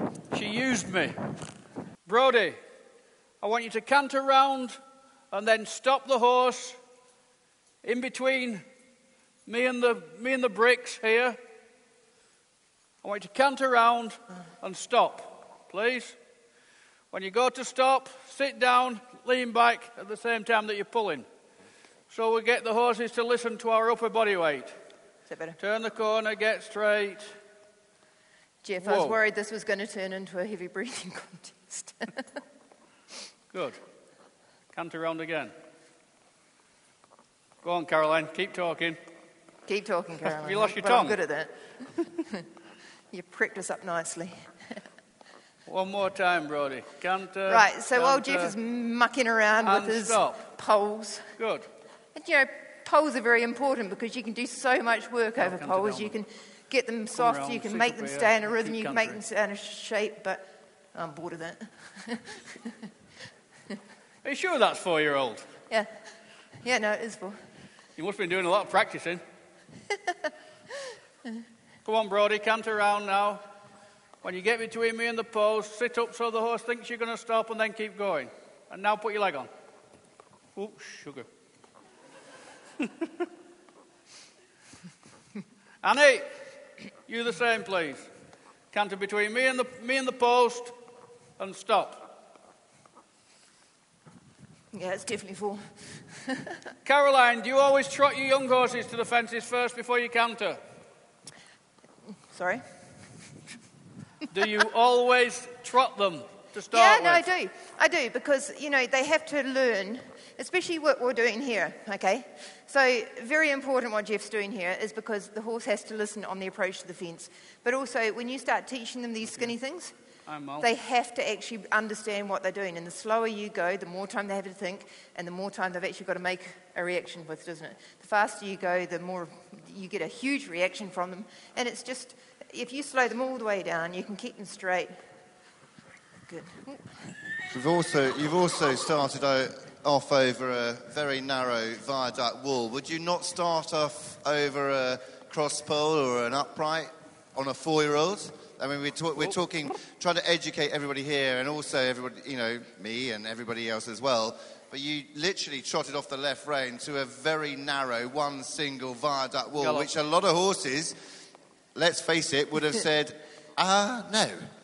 She used me. Brody, I want you to canter round and then stop the horse in between me and the, me and the bricks here. I want you to canter round and stop, please. When you go to stop, sit down, lean back at the same time that you're pulling. So we get the horses to listen to our upper body weight. Is that better? Turn the corner, get straight. Jeff, I was worried this was going to turn into a heavy breathing contest. Good. Canter round again. Go on, Caroline, keep talking. Keep talking, Caroline. You lost your but I'm good at that. you pricked us up nicely. One more time, Brody. Canter. right, so while canter. Jeff is mucking around with his stop. poles, Good. and you know, poles are very important because you can do so much work over poles. you can get them soft, around, you can make them here, uh, stay in a rhythm, you can make them stay in a shape, but I'm bored of that. Are you sure that's four year old? Yeah. Yeah, no, it is four. You must have been doing a lot of practicing. Come on, Brody, canter around now. When you get between me and the post, sit up so the horse thinks you're going to stop and then keep going. And now put your leg on. Ooh, sugar. Annie, you the same, please. Canter between me and the, me and the post and stop. Yeah, it's definitely for. Caroline, do you always trot your young horses to the fences first before you canter? Sorry? Do you always trot them to start Yeah, no, I do. I do because you know they have to learn, especially what we're doing here. Okay, so very important what Jeff's doing here is because the horse has to listen on the approach to the fence. But also, when you start teaching them these skinny things, They have to actually understand what they're doing. And the slower you go, the more time they have to think, and the more time they've actually got to make a reaction with, doesn't it? The faster you go, the more you get a huge reaction from them. And it's just, if you slow them all the way down, you can keep them straight. Good. You've also, you've also started o- off over a very narrow viaduct wall. Would you not start off over a cross pole or an upright on a four-year-old? I mean, we're, talk, we're talking, trying to educate everybody here and also everybody, you know, me and everybody else as well. But you literally trotted off the left rein to a very narrow, one single viaduct wall, Gallop. which a lot of horses, let's face it, would have said, ah, no.